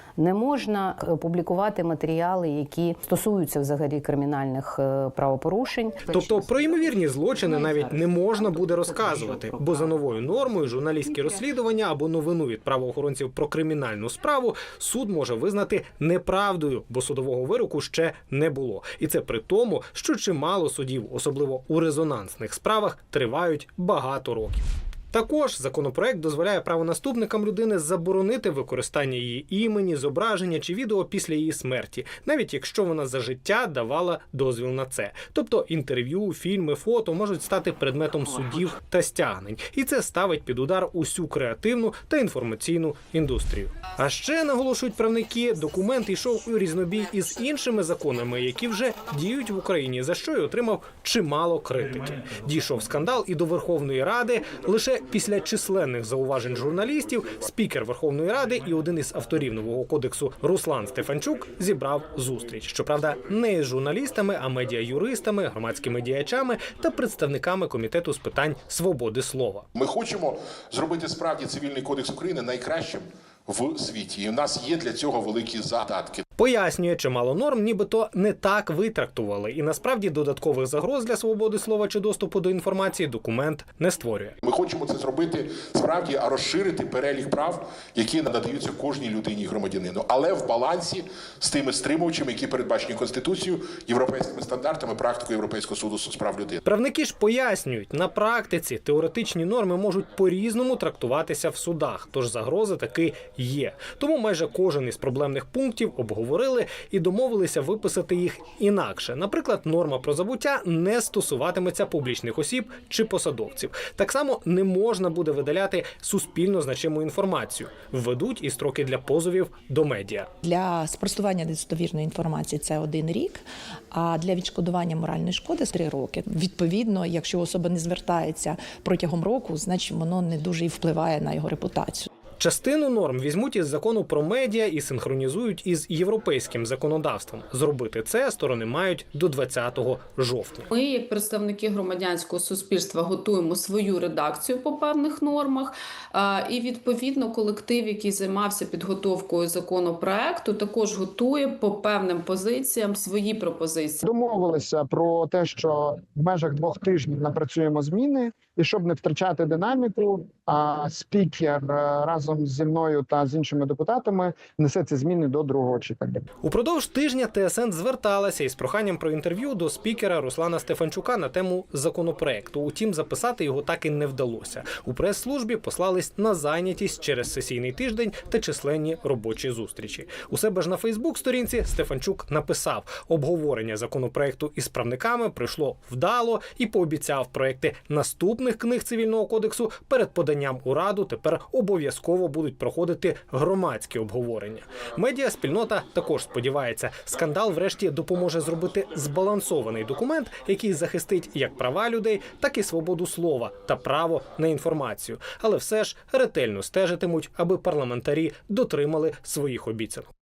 Не можна е, публікувати матеріали, які стосуються взагалі кримінальних е, правопорушень. Тобто про ймовірні злочини навіть не можна буде розказувати, бо за новою нормою журналістське розслідування або новину від правоохоронців про кримінальну справу суд може визнати неправдою, бо судового вироку ще не було. І це при тому, що чимало судів, особливо у резонансних справах, тривають багато років. Також законопроект дозволяє правонаступникам людини заборонити використання її імені, зображення чи відео після її смерті, навіть якщо вона за життя давала дозвіл на це. Тобто інтерв'ю, фільми, фото можуть стати предметом судів та стягнень, і це ставить під удар усю креативну та інформаційну індустрію. А ще наголошують правники, документ йшов у різнобій із іншими законами, які вже діють в Україні, за що й отримав чимало критики. Дійшов скандал і до Верховної Ради лише після численних зауважень журналістів. Спікер Верховної Ради і один із авторів нового кодексу Руслан Стефанчук зібрав зустріч. Щоправда, не із журналістами, а медіаюристами, громадськими діячами та представниками комітету з питань свободи слова. Ми хочемо зробити справді цивільний кодекс України найкращим в світі. І в нас є для цього великі задатки. Пояснює, чимало норм нібито не так витрактували, і насправді додаткових загроз для свободи слова чи доступу до інформації документ не створює. Ми хочемо це зробити справді, а розширити перелік прав, які надаються кожній людині і громадянину, але в балансі з тими стримувачами, які передбачені конституцією, європейськими стандартами, практикою Європейського суду з прав людини. Правники ж пояснюють, на практиці теоретичні норми можуть по-різному трактуватися в судах, тож загрози таки є. Тому майже кожен із проблемних пунктів обговорили і домовилися виписати їх інакше. Наприклад, норма про забуття не стосуватиметься публічних осіб чи посадовців. Так само не можна буде видаляти суспільно значиму інформацію. Введуть і строки для позовів до медіа. Для спростування недостовірної інформації це один рік, а для відшкодування моральної шкоди три роки. Відповідно, якщо особа не звертається протягом року, значить воно не дуже і впливає на його репутацію. Частину норм візьмуть із закону про медіа і синхронізують із європейським законодавством. Зробити це сторони мають до 20 жовтня. Ми, як представники громадянського суспільства, готуємо свою редакцію по певних нормах. І відповідно колектив, який займався підготовкою законопроекту, також готує по певним позиціям свої пропозиції. Домовилися про те, що в межах двох тижнів напрацюємо зміни, і щоб не втрачати динаміку, а спікер е, разом зі мною та з іншими депутатами несе ці зміни до другого читання. Упродовж тижня ТСН зверталася із проханням про інтерв'ю до спікера Руслана Стефанчука на тему законопроекту. Утім, записати його так і не вдалося. У прес-службі послались на зайнятість через сесійний тиждень та численні робочі зустрічі. У себе ж на Фейсбук-сторінці Стефанчук написав: обговорення законопроекту із правниками пройшло вдало і пообіцяв проекти наступних книг цивільного кодексу перед поданням у раду тепер обов'язково будуть проходити громадські обговорення. Медіа спільнота також сподівається, скандал врешті допоможе зробити збалансований документ, який захистить як права людей, так і свободу слова та право на інформацію. Але все ж ретельно стежитимуть, аби парламентарі дотримали своїх обіцянок.